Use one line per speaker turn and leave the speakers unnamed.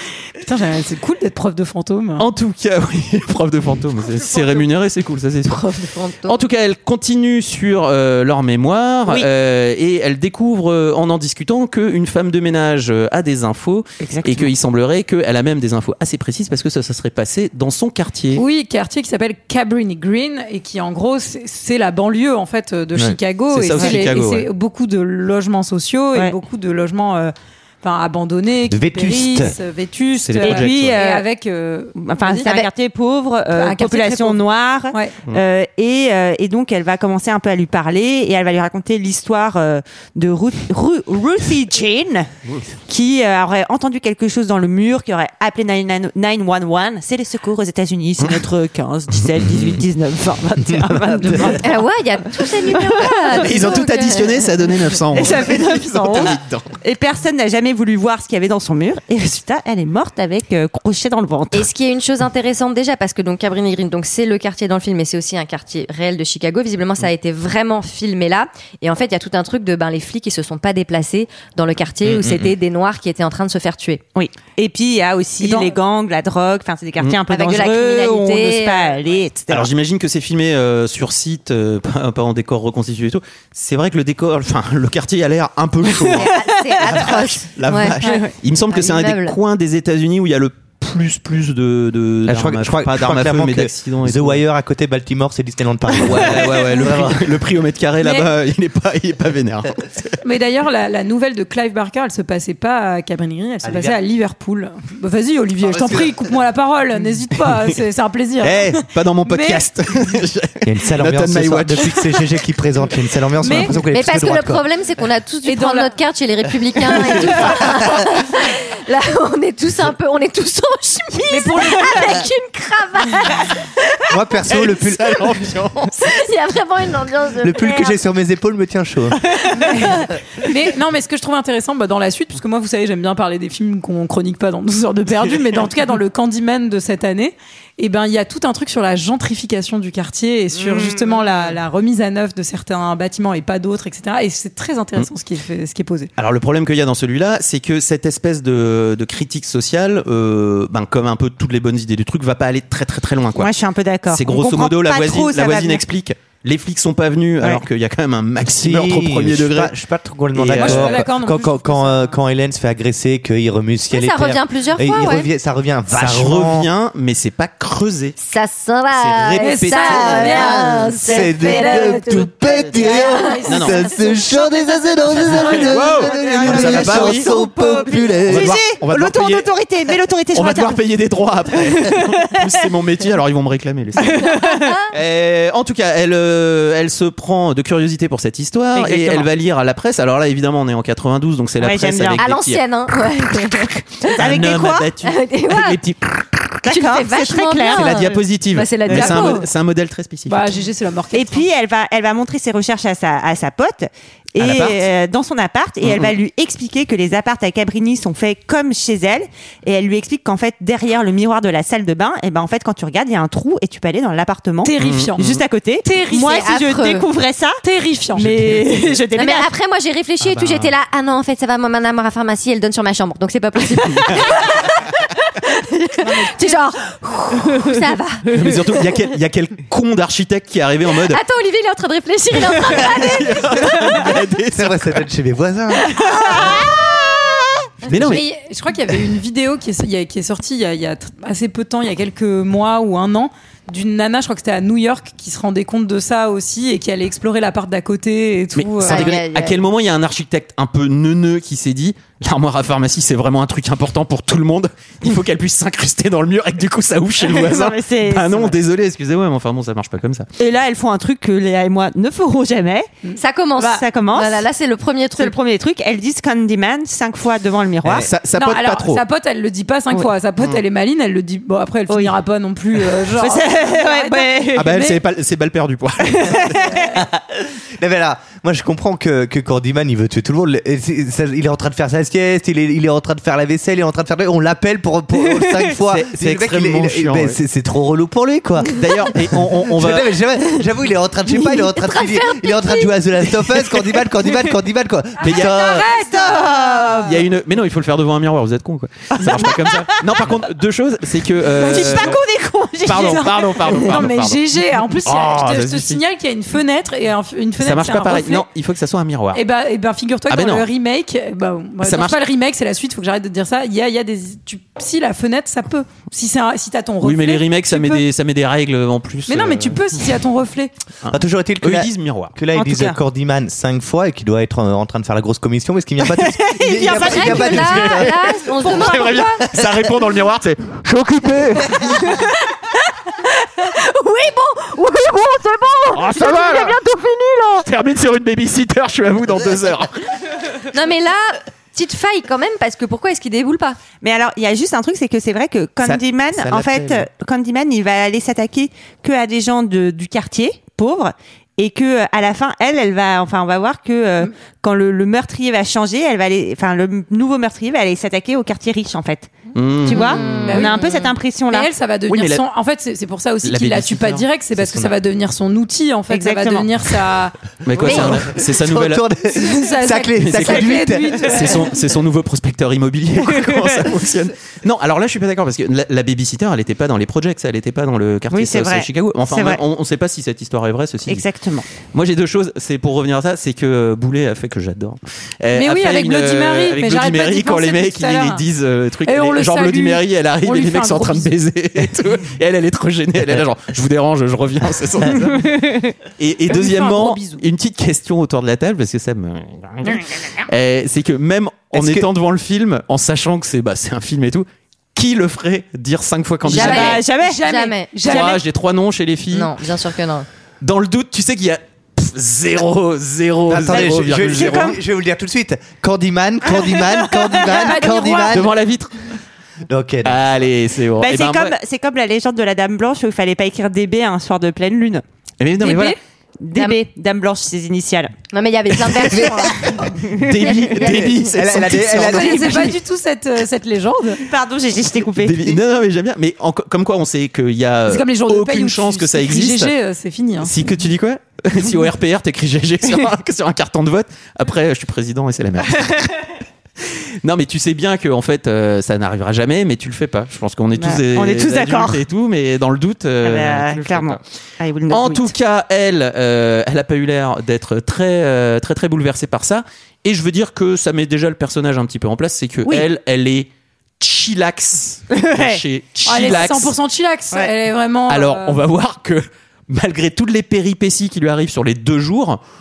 Putain, j'ai- c'est cool d'être prof de fantôme.
En tout cas, oui, prof de fantôme, c'est- c'est rémunéré, c'est cool, ça c'est sûr. En tout cas, elle continue sur euh, leur mémoire
Oui.
euh, et elle découvre euh, en en discutant qu'une femme de ménage euh, a des infos et qu'il semblerait qu'elle a même des infos assez précises parce que ça, ça serait passé dans son quartier.
Oui, quartier qui s'appelle Cabrini Green et qui en gros c'est c'est la banlieue en fait de
Ouais.
Chicago
C'est
et
ça aussi,
c'est les- et
Chicago,
c'est
ouais.
beaucoup de logements sociaux et beaucoup de logements euh, enfin abandonnés, qui
Vétustes.
périssent, euh, vétustes,
C'est les
et
projects,
puis
ouais.
euh, avec euh,
Enfin,
vas-y.
c'est un
Avec-
quartier pauvre, euh,
Un quartier très
population
pauvre.
noire,
Ouais.
euh, et, euh, et donc elle va commencer un peu à lui parler et elle va lui raconter l'histoire euh, de Ruth, Ru- Ruthie Jean, qui euh, aurait entendu quelque chose dans le mur, qui aurait appelé 911. 911. C'est les secours aux États-Unis, c'est notre 15, 17, 18, 19, 20, 21, 22.
Ah ouais, il y a tous ces numéros là.
euh,
Ils ont tout additionné, ça a donné 900.
Et ça fait 911.
T'as mis dedans.
Et personne n'a jamais voulu voir ce qu'il y avait dans son mur. Et résultat, elle est morte avec euh, crochet dans le ventre.
Et ce qui est une chose intéressante déjà, parce que donc Cabrini Green, donc c'est le quartier dans le film, mais c'est aussi un quartier réel de Chicago. Visiblement,
Mm.
ça a été vraiment filmé là. Et en fait, il y a tout un truc de ben les flics, ils se sont pas déplacés dans le quartier
Mm,
où
mm,
c'était
mm.
des noirs qui étaient en train de se faire tuer.
Oui. Et puis il y a aussi les gangs, la drogue. Enfin, c'est des quartiers un peu
Avec de la
dangereux. où Euh, on
criminalité,
n'ose pas aller, etc.
Alors j'imagine que c'est filmé euh, sur site, euh, pas, pas en décor reconstitué et tout. C'est vrai que le décor, enfin le quartier a l'air un peu chaud. hein.
C'est atroce.
La
Ouais.
vache. Il me semble que c'est un des
Immeuble.
coins des États-Unis où il y a le plus plus de, de
Ah, je crois,
d'armes
que-
à-
je crois-
pas
je crois
d'armes à feu
clairement
mais
que
d'accidents. et
The
tout.
Wire à côté Baltimore, c'est Disneyland Paris.
Ouais, ouais, ouais, le, prix, le prix au mètre carré
Mais-
là-bas, il est pas, il est pas vénère.
Mais d'ailleurs, la, la nouvelle de Clive Barker, elle se passait pas à Cabrini Green, elle se
À
passait à Liverpool. Bah, Vas-y, Olivier, je t'en prie, coupe-moi la parole, n'hésite pas, c'est c'est un plaisir.
Eh, pas dans mon
Mais-
podcast.
Il y a une sale
Not on
ambiance ce
my
soir,
watch.
depuis que c'est GG qui présente. Il y a une sale ambiance. on a
Mais-
l'impression qu'elle est
Mais
plus
parce que le
droite, quoi.
problème, c'est qu'on a tous dû prendre notre carte chez les Républicains. et tout. Là, on est tous un peu, on est tous en chemise avec une cravate.
Moi perso, le pull,
Il y a vraiment une ambiance de
le pull que
merde.
j'ai sur mes épaules me tient chaud. hein,
mais non, mais ce que je trouve intéressant bah, dans la suite, parce que moi, vous savez, j'aime bien parler des films qu'on chronique pas dans 12 heures de perdu, mais dans, en tout cas dans le Candyman de cette année, et ben il y a tout un truc sur la gentrification du quartier et
Mmh.
sur justement la, la remise à neuf de certains bâtiments et pas d'autres, etc. Et c'est très
Mmh.
intéressant ce qui est fait- ce qui est posé.
Alors le problème qu'il y a dans celui-là, c'est que cette espèce de, de critique sociale, euh, ben, comme un peu toutes les bonnes idées du truc, va pas aller très très très loin. Quoi.
Moi, je suis un peu d'accord.
C'est
On
grosso
comprend
modo la
pas
voisine,
trop où
la
ça va
voisine
venir.
explique. Les flics sont pas venus alors qu'il y a quand même un maxi meurtre au
Si,
premier
je suis
degré.
pas- je suis pas trop complètement
Et, euh,
d'accord.
d'accord non
Quand,
plus,
quand, quand, euh, quand Hélène se fait agresser, qu'il remue ciel
Ça,
et
ça
terre.
revient plusieurs
Et
fois,
il
ouais.
revient- ça revient
Ça
vachement.
revient, mais c'est pas creusé.
Ça s'en va,
C'est répété.
ça vient,
C'est des gueules tout pétées.
Non, non.
Ça se chante et ça se danse.
Wow. Ah, Ça va pas, oui.
Chanson
On
populaire.
va devoir- on va devoir
GG, l'auto-
payer-
l'autorité, mais l'autorité, je
On va devoir
regarde.
payer des droits après. En plus, c'est mon métier, alors ils vont me réclamer. les salauds. Euh, en tout cas, elle, euh, elle se prend de curiosité pour cette histoire et
Exactement.
elle va lire à la presse. Alors là, évidemment, on est en 92, donc c'est la
Ouais,
presse
j'aime
avec
bien. à
des petits-
l'ancienne, hein.
Un
Avec des
homme
quoi
abattu.
Avec des- ouais.
Avec les petits-
D'accord, c'est très clair.
C'est la diapositive.
Bah, c'est la
Mais c'est un,
diapo.
mod- c'est un modèle très spécifique.
Bah,
GG, Bah, c'est la mort.
Et puis elle va, elle va montrer ses recherches à sa, à sa pote. Et
l'appart.
euh, dans son appart, et elle va lui expliquer que les appartes à Cabrini sont faits comme chez elle, et elle lui explique qu'en fait derrière le miroir de la salle de bain, et ben en fait quand tu regardes il y a un trou et tu peux aller dans l'appartement,
Terrifiant.
juste à côté.
Terrifiant.
Moi si
Affreux.
je découvrais ça,
terrifiant.
Mais je
Non, mais
déménage.
après, moi, j'ai réfléchi
Ah
et tout.
bah.
J'étais là, ah non, en fait, ça va, maman mère à la pharmacie, elle donne sur ma chambre, donc c'est pas possible. C'est genre, ouh, ça va.
Mais surtout, il y, a quel- il y a quel con d'architecte qui est arrivé en mode.
Attends, Olivier, il est en train de réfléchir, il est en train de râler.
Ça va, ça donne chez mes voisins.
Mais non, mais-
je crois qu'il y avait une vidéo qui est, il y a- qui est sortie il y, a, il y a tr- assez peu de temps, il y a quelques mois ou un an, d'une nana, je crois que c'était à New York, qui se rendait compte de ça aussi et qui allait explorer l'appart d'à côté et tout.
Mais sans
euh.
déconner, à quel moment il y a un architecte un peu neuneux qui s'est dit l'armoire à pharmacie c'est vraiment un truc important pour tout le monde il faut qu'elle puisse s'incruster dans le mur et que du coup ça ouf chez le voisin
Non, mais c'est-
ah
c'est
non
vrai.
désolé excusez-moi mais enfin bon ça marche pas comme ça
Et là elles font un truc que Léa et moi ne ferons jamais. Bah,
Ça commence.
ça commence.
Voilà, là, c'est le premier truc.
C'est le premier truc. Elles disent Candyman cinq fois devant le miroir.
Eh, ça-
Non, alors, Sa pote, elle le dit pas cinq
Ouais.
Mm.
fois. Sa pote, elle est maline, elle le dit. Bon, après, elle finira pas non plus. euh, genre,
Mais c'est- Ouais, ouais.
Ah bah elle,
Mais-
c'est pas- c'est balle perdue, poids.
Non, mais là, moi je comprends que, que Cordyman il veut tuer tout le monde. Le- et c'est- ça- il est en train de faire sa sieste, il est, il est en train de faire la vaisselle, il est en train de faire. On l'appelle pour, pour cinq fois.
C'est- c'est
Le mec, il est- il-
extrêmement
il-
chiant,
mais
ouais.
c'est- C'est trop relou pour lui quoi.
D'ailleurs, et on, on- on
Je veux
va.
dire, mais j'avoue- J'avoue, il est en train de, je sais pas, il est en train de, finir- il est en train de jouer à The Last of Us, Cordyman, Cordyman, Cordyman quoi.
Mais il y a- hein.
Stop
il y a une. Mais non, il faut le faire devant un miroir. Vous êtes con quoi. Ça marche pas comme ça. Non, par contre, deux choses, c'est que. euh,
Dites pas qu'on est con.
Pardon, pardon, pardon,
Non
pardon,
mais
pardon.
GG. En plus, il y a-
Oh,
je te,
ça
je te
suffit.
signale qu'il y a une fenêtre et un- une fenêtre.
ça marche
c'est
pas
un
pareil.
reflet.
Non, il faut que ça soit un miroir.
Et bah, et ben figure-toi que
Ah ben
dans
non.
le remake, eh ben, bah,
Ça
non,
marche.
c'est pas le remake, c'est la suite. Faut que j'arrête de dire ça. Il y a, il y a des. tu- si la fenêtre, ça peut. Si c'est, un- si t'as ton reflet.
oui, mais les remakes, ça
tu
met,
peux.
des, ça met des règles en plus.
Mais non, mais
euh,
tu peux si c'est à ton reflet.
hein.
Ah, toujours est-il que
Eux,
là-
ils disent miroir.
Que là,
En
ils
tout
disent
cas.
Cordyman 5 fois et qu'il doit être euh, en train de faire la grosse commission parce qu'il vient pas tout de suite.
Il vient pas-
C'est vrai
il y a
que
pas de-
là, là, on se demande
J'aimerais bien-
pourquoi.
Ça répond dans le miroir, c'est. Je suis occupé.
Oui, bon, oui, bon, c'est bon.
Ah, ça va,
J'ai
là.
bientôt fini là.
Je termine sur une babysitter. Je suis à vous dans deux heures.
Non mais là, petite faille quand même parce que pourquoi est-ce qu'il déboule pas
Mais alors, il y a juste un truc, c'est que c'est vrai que Candyman,
ça
en
l'appelle.
fait, euh, Candyman, il va aller s'attaquer que à des gens de- du quartier pauvres. Et que euh, à la fin, elle, elle va, enfin, on va voir que euh, quand le, le meurtrier va changer, elle va aller, enfin, le m- nouveau meurtrier va aller s'attaquer au quartier riche, en fait.
Mm.
Tu vois,
Bah
on
oui.
a un peu cette impression là.
Mais elle, ça va devenir
mais la-
son. En fait, c'est c'est pour ça aussi
La
qu'il la tue pas
babysitter,
direct, c'est parce
ce
que
qu'on
ça va devenir son outil, en fait. Ça va
Exactement.
devenir sa.
Mais quoi,
Oui.
c'est un- c'est sa
Son
nouvelle.
tour de-
Sa-
Sa clé,
Mais
sa
c'est
clé
quoi
de huit.
C'est son, c'est son nouveau prospecteur immobilier. quoi. Comment ça fonctionne Non, alors là, je suis pas d'accord parce que la, la babysitter, elle n'était pas dans les projects, elle n'était pas dans le quartier
Oui, c'est
South
vrai.
de Chicago. Enfin,
C'est
on-
vrai.
on ne sait pas si cette histoire est vraie, ceci. dit.
Exactement.
Moi, j'ai deux choses. C'est pour revenir à ça, c'est que euh, Boulet a fait que j'adore. Euh,
Mais
a
oui,
fait
avec Bloody Mary,
Avec
mais
Bloody
j'arrête pas
Mary,
d'y
quand
penser
les mecs
depuis tout à
ils, ils
l'heure.
disent euh, le truc,
Et on
les-
le
genre
salue.
Bloody Mary, elle arrive
On
et
lui
les
fait
mecs
un
sont en
gros
train de baiser et tout. Et elle, elle est trop gênée. Elle est là genre, je vous dérange, je reviens. C'est son et, et
On lui fait un gros
deuxièmement,
bisou.
une petite question autour de la table parce que ça me. Euh, c'est que même en
Est-ce que-
étant devant le film, en sachant que c'est bah, c'est un film et tout, qui le ferait dire cinq fois Candyman
Jamais, jamais,
Jamais.
Moi, j'ai trois noms chez les filles.
Non, bien sûr que non.
Dans le doute, tu sais qu'il y a pff, zéro, zéro,
Attendez,
zéro,
je, je-
virgule
je-
zéro.
je vais vous le dire tout de suite. Candyman, Candyman, Candyman, Candyman.
Devant la vitre.
Ok.
Allez, c'est bon.
Bah,
Eh
c'est
ben,
comme,
moi-
c'est comme la légende de la Dame Blanche où il fallait pas écrire DB un soir de pleine lune.
Eh ben, non, mais voilà.
DB, Dame Blanche, ses initiales.
Non mais il y avait plein de versions.
Débit,
Elle a-
débit, c'est
elle a-
son
elle a-
petit
elle a-
surnom.
Je connaissais pas du tout cette, euh, cette légende.
Pardon, j'ai j'ai- je t'ai coupé.
Débit. Non, non, mais j'aime bien. Mais en- comme quoi, on sait qu'il y a
C'est
euh,
comme les jours de paye
aucune
où
chance
tu-
que ça
tu écris
existe.
GG, euh, c'est fini. hein.
Si que tu dis quoi Si au RPR t'écris GG sur un, sur un carton de vote, après je suis président et c'est la merde. Non mais tu sais bien que en fait euh, ça n'arrivera jamais, mais tu le fais pas. Je pense qu'on est tous,
Bah,
des-
on est tous
des adultes
d'accord.
et tout, mais dans le doute. euh,
Ah bah,
tu le fais
clairement. I will
pas.
not
En
do
tout
it.
cas, elle, euh, elle a pas eu l'air d'être très, euh, très très bouleversée par ça. Et je veux dire que ça met déjà le personnage un petit peu en place, c'est que
Oui.
elle, elle est chillax,
Ouais. Oh,
chez
Ah, elle est
chillax.
100% chillax.
Ouais.
Elle est vraiment.
Alors,
euh,
on va voir que malgré toutes les péripéties qui lui arrivent sur les deux jours,